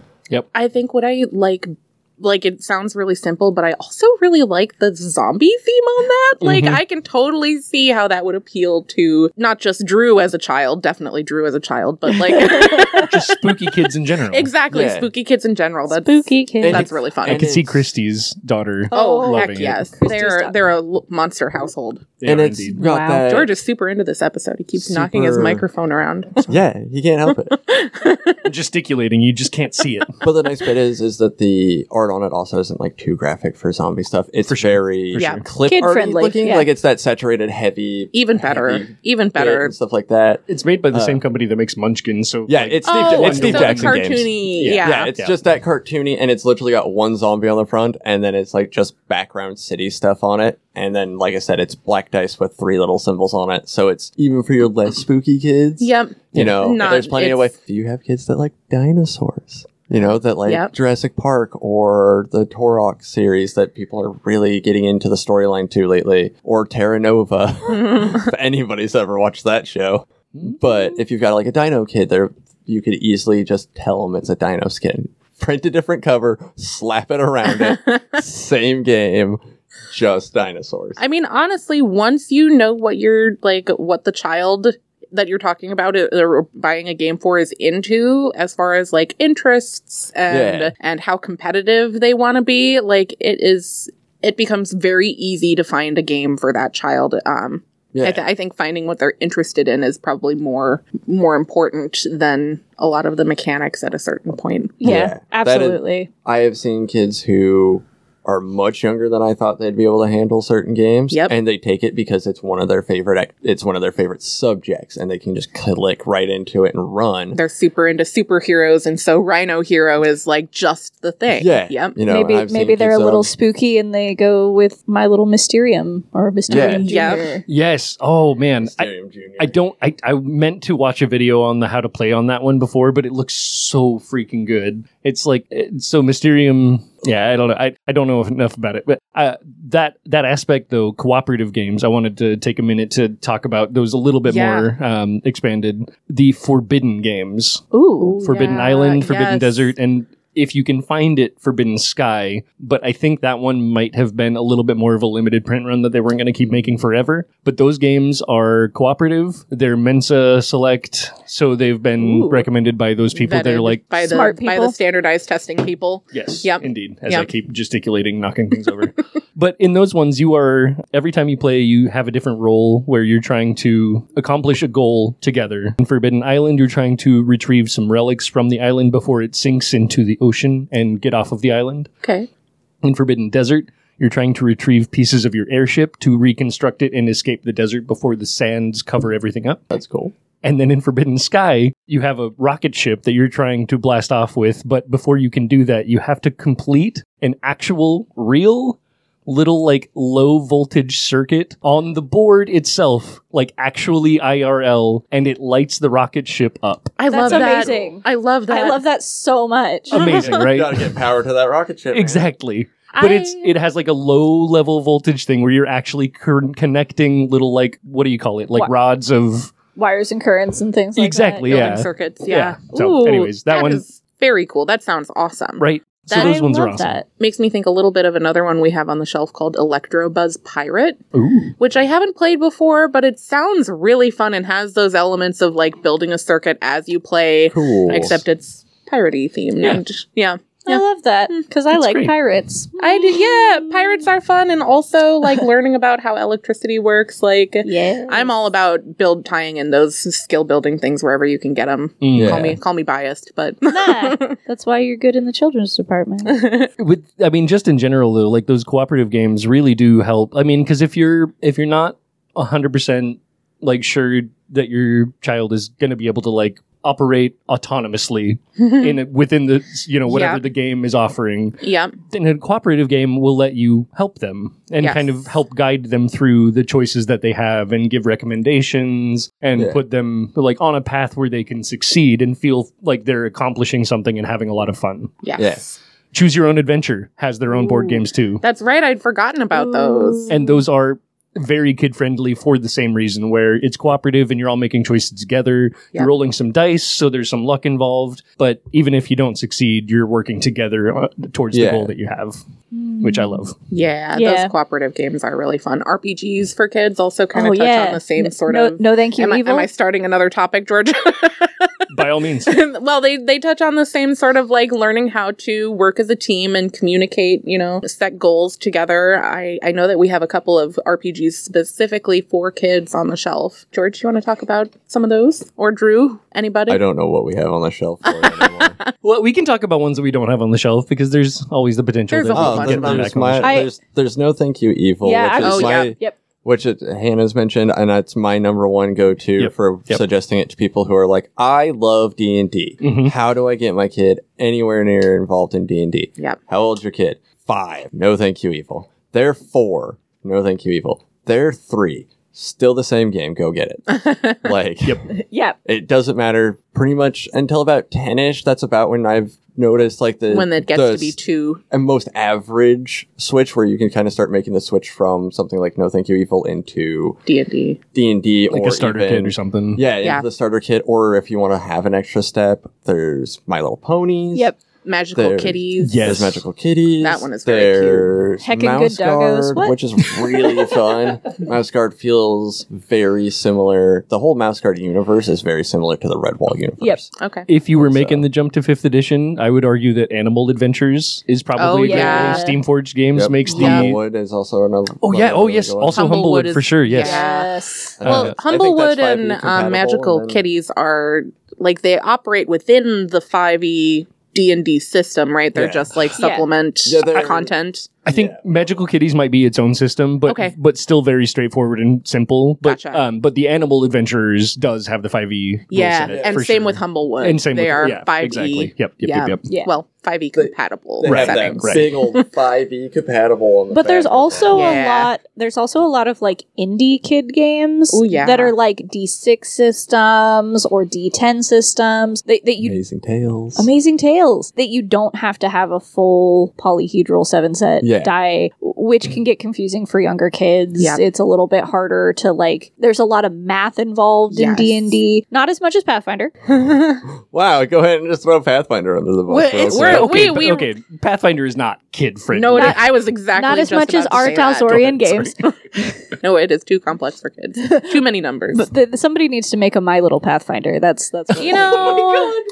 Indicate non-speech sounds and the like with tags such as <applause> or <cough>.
I think what I like. Like it sounds really simple, but I also really like the zombie theme on that. Like Mhm. I can totally see how that would appeal to not just Drew as a child, definitely Drew as a child, but like <laughs> <laughs> Just spooky kids in general. exactly Yeah. spooky kids in general. That's Spooky kid. That's really I fun. and could see it's- Christie's daughter. Oh, loving heck it. yes, Christie's they're done. they're a l- monster household. They and are it's indeed. got Wow. that. George is super into this episode. He keeps knocking his Uh, Super- microphone around. Yeah, you can't help it. gesticulating. You just can't see it. but the nice bit is, is that the art on it also isn't like too graphic for zombie stuff. It's very For sure. Yeah. clip Kid art friendly, looking. yeah. Like it's that saturated, heavy, Even better. heavy Even bit better. and stuff like that. It's made by the Uh, same company that makes Munchkin. So Yeah, like, it's Steve, Oh, it's Steve so Jackson cartoony. games. Yeah. Yeah. Yeah, it's Yeah. just that cartoony, and it's literally got one zombie on the front, and then it's like just background city stuff on it. And then, like I said, it's black dice with three little symbols on it. So it's even for your less spooky kids. Yep. You know, Not- there's plenty of it's- ways. Do you have kids that like dinosaurs? You know, that like Yep. Jurassic Park or the Torok series that people are really getting into the storyline to lately, or Terra Nova. <laughs> if anybody's ever watched that show. But if you've got like a dino kid, there you could easily just tell them it's a dino skin print a different cover, slap it around <laughs> it. Same game, just dinosaurs. <laughs> I mean, honestly, once you know what you're like, what the child that you're talking about i- or buying a game for is into, as far as like interests and Yeah. and how competitive they want to be, like it is, it becomes very easy to find a game for that child. Um, Yeah. I, th- I think finding what they're interested in is probably more more important than a lot of the mechanics at a certain point. Yeah, Yeah, that is- absolutely. I have seen kids who are much younger than I thought they'd be able to handle certain games, Yep. and they take it because it's one of their favorite. ac- It's one of their favorite subjects, and they can just click right into it and run. They're super into superheroes, and so Rhino Hero is like just the thing. Yeah, Yep. You know, and maybe I've seen maybe they're a kids, little um, spooky and they go with My Little Mysterium or Mysterium Yeah. Junior. Yes. Oh man. I, Stadium Junior. I don't. I, I meant to watch a video on the how to play on that one before, but it looks so freaking good. It's like it- so Mysterium. Yeah, I don't know. I, I don't know enough about it, but uh, that that aspect though, cooperative games. I wanted to take a minute to talk about those a little bit Yeah. more um, expanded. The Forbidden games, Ooh, Forbidden Oh, yeah, Island, Forbidden yes. Desert, and if you can find it, Forbidden Sky. But I think that one might have been a little bit more of a limited print run that they weren't going to keep making forever. But those games are cooperative. They're Mensa Select, so they've been Ooh. recommended by those people. They're vetted like. by the Smart by people. the standardized testing people. Yes, Yep. indeed. As I Yep. keep gesticulating, knocking things <laughs> over. but in those ones, you are, every time you play, you have a different role where you're trying to accomplish a goal together. In Forbidden Island, you're trying to retrieve some relics from the island before it sinks into the ocean and get off of the island. Okay. In Forbidden Desert, you're trying to retrieve pieces of your airship to reconstruct it and escape the desert before the sands cover everything up. That's cool. And then in Forbidden Sky, you have a rocket ship that you're trying to blast off with. But before you can do that, you have to complete an actual, real, little, like, low voltage circuit on the board itself, like, actually IRL, and and it lights the rocket ship up. I That's love that. amazing. I love that. Um, I love that so much. Amazing, Gotta right? get power to that rocket ship. man. Exactly. But it's I- it has like a low level voltage thing where you're actually con- connecting little like what do you call it like What? rods of Wires and currents and things like Exactly, that. building yeah. circuits. Yeah. Yeah. So, anyways, that one- is very cool. That sounds awesome. right. so That- those I ones are love awesome. that. Makes me think a little bit of another one we have on the shelf called Electro Buzz Pirate, Ooh. which I haven't played before, but it sounds really fun and has those elements of like building a circuit as you play, Cool. except it's piratey themed. Yeah. Yeah. And, yeah. Hmm. I love that because I That's like great. pirates. I do, yeah, pirates are fun and also like learning about how electricity works. Like, Yeah, I'm all about build tying in those skill building things wherever you can get them. Mm. Yeah. Call me call me biased, but <laughs> Nah, that's why you're good in the children's department. with i mean just in general though like those cooperative games really do help i mean because if you're if you're not 100% like sure that your child is going to be able to like operate autonomously in a, within the you know whatever Mm-hmm. Yeah. the game is offering yeah, then a cooperative game will let you help them and Yes. kind of help guide them through the choices that they have and give recommendations and Yeah. put them like on a path where they can succeed and feel like they're accomplishing something and having a lot of fun yes. Yes. Choose Your Own Adventure has their own board Ooh. games too. That's right. I'd forgotten <laughs> about those. And those are very kid friendly for the same reason where it's cooperative and you're all making choices together. Yeah. You're rolling some dice, so there's some luck involved. But even if you don't succeed, you're working together uh, towards the Yeah. goal that you have, which Hmm. Mm. I love. Yeah, Yeah. those cooperative games are really fun. RPGs for kids also kind of Oh, touch yeah. on the same sort no, of. no, thank you, am, I, evil. am I starting another topic, <laughs> George? By all <laughs> means. well, they they touch on the same sort of like learning how to work as a team and communicate. You know, set goals together. I I know that we have a couple of RPGs specifically for kids on the shelf. George, you want to talk about some of those or Drew? Anybody? I don't know what we have on the shelf <laughs> for it anymore. Well, we can talk about ones that we don't have on the shelf because there's always the potential There's that a we whole oh, can bunch. there's, get them there's back on the my- shelf. I- there's, there's no thank you evil, yeah, which I- is oh, my yeah. yep. which it, Hannah's mentioned, and that's my number one go-to Yep. for Yep. suggesting it to people who are like, "I love D and D. Mhm. How do I get my kid anywhere near involved in D and D? Yep. How old's your kid? Five. No, thank you, evil. They're four. No, thank you, evil. They're three. Still the same game. Go get <laughs> it. like, Yep. Yeah, it doesn't matter. Pretty much until about ten-ish. That's about when I've noticed like the when it gets the to be two. and most average switch where you can kind of start making the switch from something like no thank you evil into D and D. d&d Like or a starter even, kit or something. yeah, into Yeah. the starter kit or if you want to have an extra step there's my little ponies Yep. magical There. kitties. Yeah. Yes. There's magical kitties. That one is very cute. There's Heckin' good Mouse doggos. Guard, What? which is <laughs> really fun. Mouse Guard feels very similar. The whole Mouse Guard universe is very similar to the Redwall universe. Yep. Okay. If you were So- making the jump to fifth edition, I would argue that Animal Adventures is probably Oh, the yeah. Steamforged Games Yep. makes the. Humblewood is also another. Oh yeah! another Oh really yes! good one. Also Humblewood Humblewood, is- for sure. Yes. Yeah. Yes. Uh, I Well, think that's Humblewood 5e and uh, compatible, magical and then- kitties are like they operate within the five E D and D system, right? They're Yeah. just like Yeah. supplement Yeah, they're- content. I think Yeah. Magical Kitties might be its own system, but Okay. but still very straightforward and simple. But Gotcha. um, but the Animal Adventurers does have the five E. Yeah, and for same sure. with Humblewood. and same they with, are yeah, five E. exactly. Yep, yep, Yeah. yep, yep. Yeah. Well, five E They- compatible They have that settings. Right. big old 5e compatible on the But there's back of also that. a Yeah. lot. There's also a lot of like indie kid games Ooh, yeah. that are like D6 systems or D10 systems that, that you amazing tales. Amazing Tales that you don't have to have a full polyhedral seven set Yeah. die, which can get confusing for younger kids. Yeah. It's a little bit harder to like. There's a lot of math involved in Yes. D and D, not as much as Pathfinder. <laughs> Wow, go ahead and just throw Pathfinder under the bus. Well, real it's- quick. we're- But okay, we- but we- okay. Pathfinder is not kid friendly. No, it- Not- I was exactly not as just much as about to our say that. Talzorian <laughs> games. No, it is too complex for kids. <laughs> too many numbers. Oh But th- somebody needs to make a My Little Pathfinder. That's that's <laughs> you know,